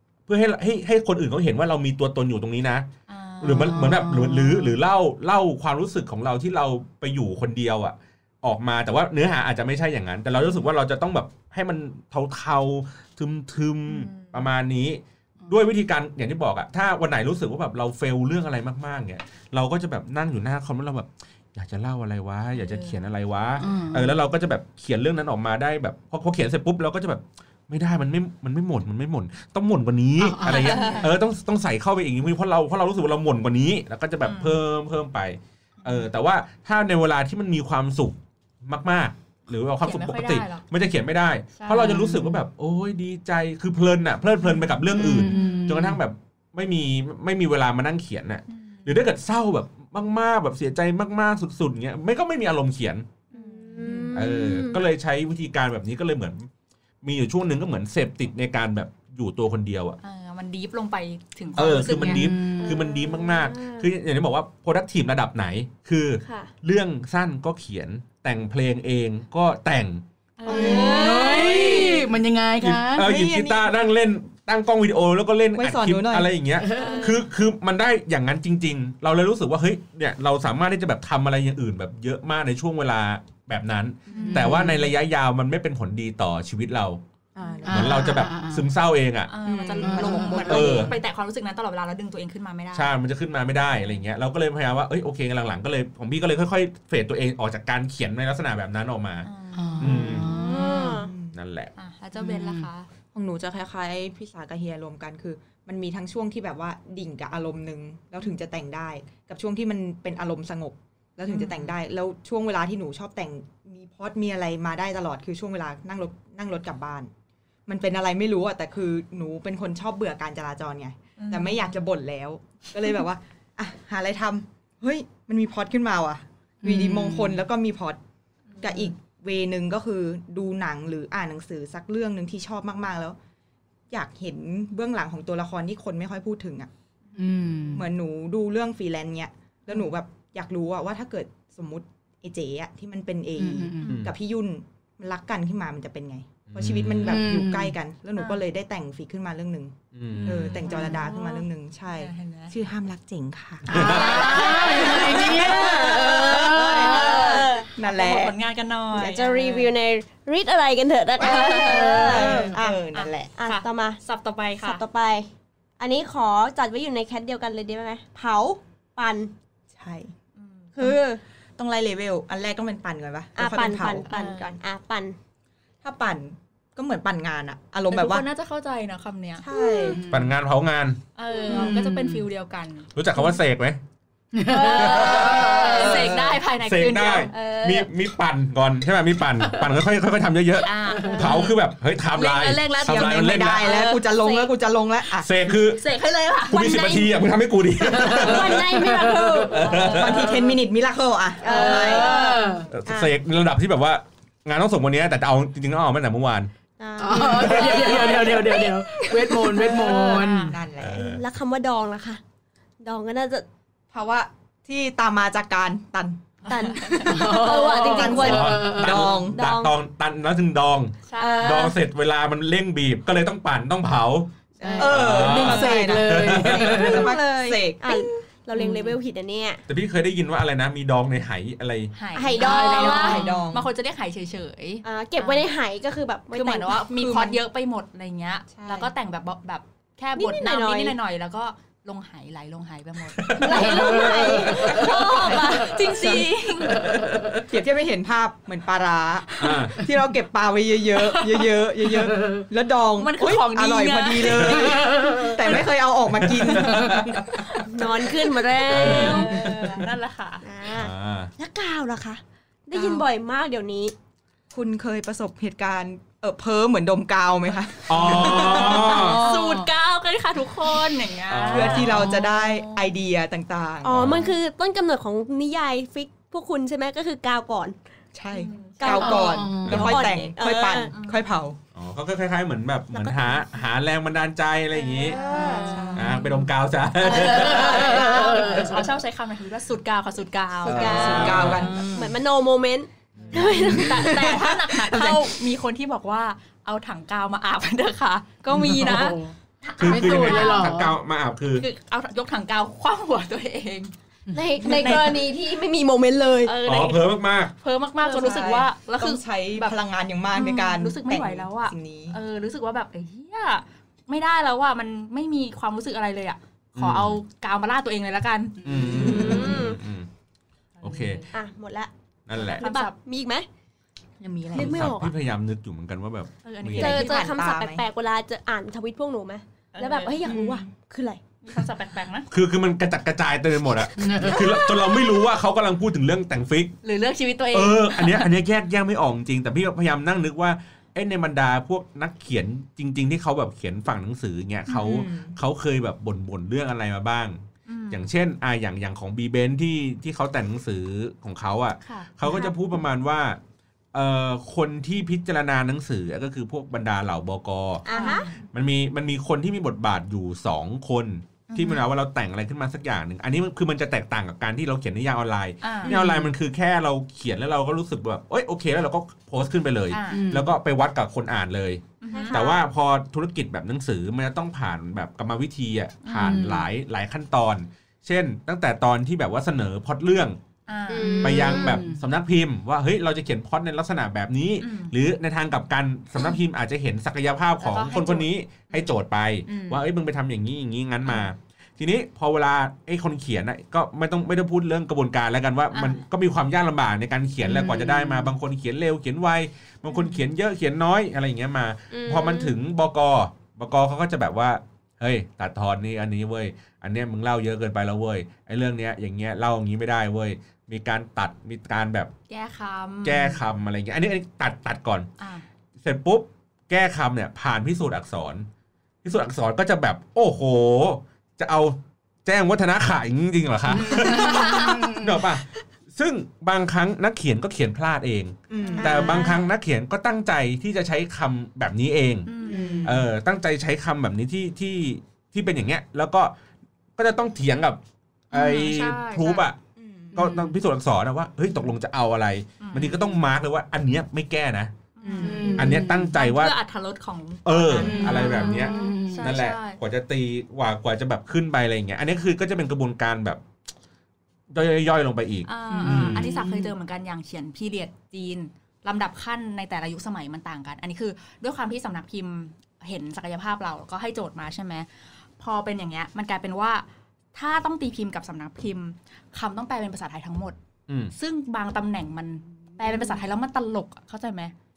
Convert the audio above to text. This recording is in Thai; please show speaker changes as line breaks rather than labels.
เพื่อให้ให้ให้คนอื่นเขาเห็นว่าเรามีตัวตนอยู่ตรงนี้นะ
า
หรือมันเหมือนแบบหรือหรือหรือเล่าเล่าความรู้สึกของเราที่เราไปอยู่คนเดียวอะออกมาแต่ว่าเนื้อหาอาจจะไม่ใช่อย่างนั้น แต่เรารู้สึกว่าเราจะต้องแบบให้มันเทาๆทึมๆประมาณนี้ ด้วยวิธีการอย่างที่บอกอะถ้าวันไหนรู้สึกว่าแบบเราเฟลเรื่องอะไรมากๆเนี่ยเราก็จะแบบนั่งอยู่หน้าคอมแล้วเราแบบ อยากจะเล่าอะไรวะอยากจะเขียนอะไรวะ
อืม
เออแล้วเราก็จะแบบเขียนเรื่องนั้นออกมาได้แบบพอพอเขียนเสร็จปุ๊บเราก็จะแบบ ไม่ได้มันไม่มันไม่หมดมันไม่หมดต้องหมดกว่า นี้
อ่า
อะไรเงี้ยเออต้องต้องใส่เข้าไปอีกนิดนึงเพราะเราเพราะเรารู้สึกว่าเราหมดกว่านี้ แล้วก็จะแบบ
อืม
เพิ่มเพิ่มไปเออแต่ว่าถ้าในเวลาที่มันมีความสุขมาก ๆ หรือเอาความสุขปกติ
เขียนไม่ค่อยได้หรอก
มันจะเขียนไม่ได้
ใช่
เพราะเราจะรู้สึกว่าแบบโอ้ยดีใจคือเพลินอะเพลิดเพลินไปกับเรื่องอื่น
อืม
จนกระทั่งแบบไม่มีไม่มีเวลามานั่งเขียนน่ะ
อืม
หรือถ้าเกิดเศร้าแบบมากๆแบบเสียใจมากๆสุดๆเงี้ยไม่ก็ไม่มีอารมณ์เขียนเออก็เลยใช้วิธีการแบบนี้ก็เลยเหมือน มีอยู่ช่วงหนึ่งก็เหมือนเสพติดในการแบบอยู่ตัวคนเดียวอ่ะ
เออมันดีฟลงไปถึงค
เอ
วาม
อ
รู้สึ
คื
ก
อมัน
เนี่
ดีฟ
ย
อืม
คือมันดีฟมาก
อ่า
ๆ คืออย่างที่บอกว่า productive ระดับไหน คือ
ค่ะ
เรื่องสั้นก็เขียนแต่งเพลงเองก็แต่ง
เออ
เฮ้ยมันยังไง
หยิบ
คะ
เออหยิบ
เฮ้ยอันนี้
กีตาร์นั่งเล่นตั้งกล้องวิดีโอแล้วก็เล่น
ไว้
อัด
สอน
คลิป
หนูหน่อย
อะไรอย่างเงี้ย คือคือมันได้อย่างนั้นจริง ๆ เราเลยรู้สึกว่าเฮ้ยเนี่ยเราสามารถที่จะแบบทำอะไรอย่างอื่นแบบเยอะมากในช่วงเวลาแบบนั้น แต่ว่าในระยะยาวมันไม่เป็นผลดีต่อชีวิตเรา
อ่า
อ่
เหมือนเราจะแบบซึมเศร้าเองอ่ะ
เออมันจะ
อืม
ลงเหมือน
เออ
ไปแตะความรู้สึกนั้นตลอดเวลาแล้วดึงตัวเองขึ้นมาไม่ได้
ใช่มันจะขึ้นมาไม่ได้อะไรอย่างเงี้ยเราก็เลยพยายามว่าเอ้ยโอเคหลังๆก็เลยของพี่ก็เลยค่อยๆเฟดตัวเองออกจากการเขียนในลักษณะแบบนั้นออกมา
อ๋ออ
ม นั่นแหละ
อ่ะแล้วเจ้าเบนล่ะคะ
ของหนูจะคล้ายๆพี่สากับเฮียรวมกันคือ มันมีทั้งช่วงที่แบบว่าดิ่งกับอารมณ์หนึ่งแล้วถึงจะแต่งได้ กับช่วงที่มันเป็นอารมณ์สงบ แล้วถึงจะแต่งได้ แล้วช่วงเวลาที่หนูชอบแต่งมีพล็อดมีอะไรมาได้ตลอดคือช่วงเวลานั่งรถนั่งรถกลับบ้าน มันเป็นอะไรไม่รู้อ่ะแต่คือหนูเป็นคนชอบเบื่อการจราจรไง แต่ไม่อยากจะบ่นแล้ว ก็เลยแบบว่าอ่ะหาอะไรทำเฮ้ย มันมีพล็อดขึ้นมาว่ะวีดีมงคลแล้วก็มีพล็อดกับอีกเวนึงก็คือดูหนังหรืออ่านหนังสือสักเรื่องหนึ่งที่ชอบมากๆแล้ว อยากเห็นเบื้องหลังของตัวละครที่คนไม่ค่อยพูดถึงอะ่ะ
อืม
เหมือนหนูดูเรื่องฟรีแลนซ์เนี้ยแล้วหนูแบบอยากรู้อะว่าถ้าเกิดสมมติไอเจ๊อะที่มันเป็นเอ
อืมอืมอืม
กับพี่ยุ่นมันรักกันขึ้นมามันจะเป็นไง เพ
อื
ราะ
ม
ชีวิตมันแบบอยู่
อืม
ใกล้กัน แล้วหนูก็เลยได้แต่งฟิกขึ้นมาเรื่องหนึ่ง
อืม
เออแต่งจอระดาขึ้นมาเรื่องหนึ่งใช่
เห็นไหม
ชื่อห้ามรักเจ๋งค่ะ
อ้าวยังไงเนี่ย
นั่นแหละ
ผลงานกันหน่อย
เดี๋ยวจะรีวิวในรีดอะไรกันเถอะนะคะเอ
เอ
อ
อเออนั่นแหละ
อ่ะต่อมา
สับต่อไป
สั
ค่ะ
บต่อไป อันนี้ขอจัดไว้อยู่ในแคทเดียวกันเลยได้ไหมเผาปั่น
ใช่
อืม
คือ
ต้องไล่เลเวลอันแรกต้องเป็นปั่นก่อนปะ
อ่ะ
แล้วค่ย
ปั่น
เป็เผา
ปั่นปั่นก่อนอ่ะปั่น
ถ้าปั่นก็เหมือนปั่นงานอะอารม
แต่
ณ์แบ
แบ
บ บ
ว่า
ว่า
น่าจะเข้าใจนะคำเนี้ย
ใช่
ปั่นงานเผางาน
เออ ก็จะเป็นฟิลเดียวกัน
รู้จักคำว่าเสกไหม
เสกได้ภายใน
เสก
คืนเดี
ได้
ยว
เออ
มีมีปั่นก่อนใช่ไหมมีปั่นปั่นค่อยๆค่อยๆทำเยอะ
อ่า
ๆเผาคือแบบเฮ้ยไทำลาย
เร่งแล้วเร่งแล้ว
ทำลายมันเร่
ไม่
งแล้ว
ได้แล้วกูจะลงแล้วกูจะลงแล้วอ่ะ
เสกคือ
เสกให้เลยค่ะ
กูมีสิบนาทีอ่ะมึงทำให้กูดิ
วันในไม่รักเธอบ
างที10 minute miracle อ่ะ
เออ
เออ
เสกในระดับที่แบบว่า งานต้องส่งวันนี้แต่จะเอาจริงๆต้องเอามาตั้งแต่เมื่อวาน
อ่ะ
อ๋อเดี๋ยวเดี๋ยวเดี๋ยวเดี๋ยวเดี๋ยวเดี๋ยวเวทมนต์เวทมนต์
นั่นแหละ
แล้วคำว่าดองล่ะคะดองก็น่าจะ
เพราะว่าที่ตามมาจากการตัน
ตัน เออว่ะจริงๆควร
เออเออเออ
ดอง
ดองดองตันแล้วถึงดอง
ใช่
เออ
ดองเสร็จเวลามันเร่งบีบก็เลยต้องปั่นต้องเผา
เออ
ดึง
เสกเลย
สามารถเสก
อ่ะเราเรียงเลเวลผิดนะเนี่ย
แต่พี่เคยได้ยินว่าอะไรนะ มีดองในไหอะไร
ไห่ดอง
ไห่
ไข่ดอง
บางคนจะเรียกไห่เฉย
อ่าเก็บไว้ในหายก็คือแบบ
ๆ
ไว้
คือเหมือน
แต่ง
ว่ามี
คือ
พอดเยอะไปหมดอะไรเงี้ย
ใช่
แล้วก็แต่งแบบแบบแค่บท
นิดๆ
นำ
หน่อยๆ
นิดๆหน่อยๆแล้วก็ลงไหไหลลงไหไปหมด
ไหลลงไหนชอบอ่ะ
จริงจริง
เปรียบเทียบไม่เห็นภาพเหมือนปลาร้า
อ่า
ที่เราเก็บปลาไว้เยอะๆ เยอะๆ เยอะๆ แล้วดอง
มันคือของ
อ
ดี
ร่อย
ไง
พอดีเลย แต่ไม่เคยเอาออกมากิน
นอนขึ้นมาแล้ว
เออ
นั่นแหละค่ะ
อ่า
อ่า
แล้วกาวล่ะคะ ได้ยินบ่อยมากเดี๋ยวนี้
คุณเคยประสบเหตุการณ์เออเพ้อเหมือนดมกาวไหมคะ
อ๋อ
สูตรก้าวกันค่ะทุกคนอย่างเงี้ย
อ๋อ
เพื่อที่เราจะได้ไอเดียต่าง
อ๋อ มันคือต้นกำเนิดของนิยายฟิกพวกคุณใช่ไหมก็คือกาวก่อน
ๆ ใช่
กาก
าว วก่อน
อ๋อ
แล้วค่อยแต่ง
เออ
ค่อยปั่น ค่อยเผา
อ๋อก็คล้ายๆเหมือนแบบเหมือนหาหาแรงบันดาลใจอะไรอย่างงี้อ่าไปดมกาวซะ
เขาชอบใช้คำในทีว่าสูตรก้าวค่ะสูตรก้าว
สูตรกาว
สูตรกาวกัน
เหมือนมโนโมเมนต์
แต่แต่ถ้าหนักๆเข้ามีคนที่บอกว่าเอาถังกาวมาอาบมันเถอะค่ะ ก็มีนะ
คือคือยังไง
ไม่สูดเลยเหรอ
ถังกาวมาอาบคือ
คือเอายกถังกาวคว้างหัวตัวเอง
ในในกรณีที่ไม่มีโมเมนต์เลย
เออ
อ๋อ
ใน
เพิ่มมาก
เพิ่มมากๆจนรู้สึกว่าแล้ว
ต้
คื
อ
อ
งใช้
แบบ
พลังงานอย่างมากในการ
อืมรู้สึกไม่ไหวแล้วอะ
สิ่งนี้
เออรู้สึกว่าแบบเอ้ยเหี้ยไม่ได้แล้วว่ามันไม่มีความรู้สึกอะไรเลยอ่ะขอเอากาวมาล่าดตัวเองเลยละกัน
ๆอืมอืมอืมอืม โอเค
อ่ะ หมดละ
นั่นแหละ
หรือเปล่ามีอีกไหม
ยังมีอะไร
นึกไม่ออกอะ
พี่พยายามนึกอยู่เหมือนกันว่าแบบ
เอออันนี้
มี
เจ
เจ
อ
อ
เจอคำศัพท์แปลกๆเวลาจะอ่านทวิตพวกหนูไหมแล้วแบบเฮ้ยอยากรู้ว่าคืออะไร
มีคำศัพท์แปลกๆนะ
คือคือมันกระจัดกระจายเต็มไปหมดอะคือจนเราไม่รู้ว่าเขากำลังพูดถึงเรื่องแต่งฟิก
หรือเลือกชีวิตตัวเอง
เออ อันเนี้ยอันเนี้ยแยกแยกไม่ออกจริง แต่พี่พยายามนั่งนึกว่าเอะในบรรดาพวกนักเขียนจริง ๆ ที่เขาแบบเขียนฝั่งหนังสือเงี้ยเขา
อืม
เขาเคยแบบบ่นบ่นๆเรื่องอะไรมาบ้าง
อืม
อย่างเช่นอ่าอย่างอย่างของบีเบนที่ที่เขาแต่งหนังสือของเขาอ่ะ
ค่ะ
เขาก็จะพูดประมาณว่าเอ่อคนที่พิจารณาหนังสือก็คือพวกบรรดาเหล่าบก
อ่ะฮะ
มันมีมันมีคนที่มีบทบาทอยู่ 2 คนที่เวลาว่าเราแต่งอะไรขึ้นมาสักอย่างหนึ่งอันนี้มันคือมันจะแตกต่างกับการที่เราเขียนนิยายออนไลน์
อ่า
นิยายออนไลน์มันคือแค่เราเขียนแล้วเราก็รู้สึกแบบเอ้ยโอเคแล้วเราก็โพสต์ขึ้นไปเลย
อ่า
อืม
แล้วก็ไปวัดกับคนอ่านเลย
อือฮึ
ค่ะ
แต่ว่าพอธุรกิจแบบหนังสือมันจะต้องผ่านแบบกรรมวิธีอ่ะผ่าน
อืม
หลายหลายขั้นตอน เช่น ตั้งแต่ตอนที่แบบว่าเสนอพล็อตเรื่อง
อ่า
ไปยังแบบ
อืม
สำนักพิมพ์ว่าเฮ้ยเราจะเขียนพล็อตในลักษณะแบบนี้
อืม
หรือในทางกลับกันสำนักพิมพ์อาจจะเห็นศักยภาพของ
แล้วก็ให้
คนคนนี้ให้โจทย์ไป
อืม
ว่าเอ้ยมึงไปทำอย่างนี้อย่างนี้งั้นมา ทีนี้พอเวลาไอ้คนเขียนน่ะก็ไม่ต้องไม่ต้องพูดเรื่องกระบวนการแล้วกันว่า มันก็มีความยากลำบากในการเขียนแหละกว่าจะได้มาบางคนเขียนเร็วเขียนไวบางคนเขียนเยอะเขียนน้อยอะไรอย่างเงี้ยมา พอมันถึงบกบกเขาก็จะแบบว่า เฮ้ย ตัดทอนนี่อันนี้เว้ย อันเนี้ยมึงเล่าเยอะเกินไปแล้วเว้ย ไอ้เรื่องเนี้ยอย่างเงี้ยเล่าอย่างนี้ไม่ได้เว้ย มีการตัด มีการแบบ
แก้คำ
แก้คำอะไรเงี้ย อันนี้อันนี้ตัดตัดก่อน
อ่า
เสร็จปุ๊บ แก้คำเนี่ยผ่านพิสูจน์อักษร พิสูจน์อักษรก็จะแบบ โอ้โห จะเอาแจ้งวัฒนะขายจริงๆเหรอคะเดี๋ยวป่ะ ซึ่งบางครั้งนักเขียนก็เขียนพลาดเอง
อืม
แต่บางครั้งนักเขียนก็ตั้งใจที่จะใช้คำแบบนี้เอง เออตั้งใจใช้คำแบบนี้ที่ที่ที่เป็นอย่างเงี้ย แล้วก็ก็จะต้องเถียงกับไอ้
อืมใช่
พรูปอ่ะก็ต้องพิสูจน์อักษรนะว่าเฮ้ยตกลงจะเอาอะไร
อืม
บางทีก็ต้องมาร์กเลยว่า อันเนี้ยไม่แก้นะ
อืม
ม
อันเนี้ยตั้งใจว่า
เพื่ออัธรสของ
เออ อะไรแบบเนี้ย
อืม
ใช่
นั่นแหละ กว่าจะตีกว่ากว่าจะแบบขึ้นไปอะไรอย่างเงี้ยอันนี้คือก็จะเป็นกระบวนการแบบย่อยๆลงไปอีก
อ่า
อืม
อันที่สักเคยเจอเหมือนกันอย่างเขียนพีเรียดจีนลำดับขั้นในแต่ละยุคสมัยมันต่างกัน อันนี้คือด้วยความที่สำนักพิมพ์เห็นศักยภาพเราแล้วก็ให้โจทย์มาใช่ไหมพอเป็นอย่างเงี้ยมันกลายเป็นว่าถ้าต้องตีพิมพ์กับสำนักพิมพ์คำต้องแปลเป็นภาษาไทยทั้งหมด
อืม
ซึ่งบางตำแหน่งมันแปลเป็นภาษาไทยแล้วมันตลกอะเข้าใจไหม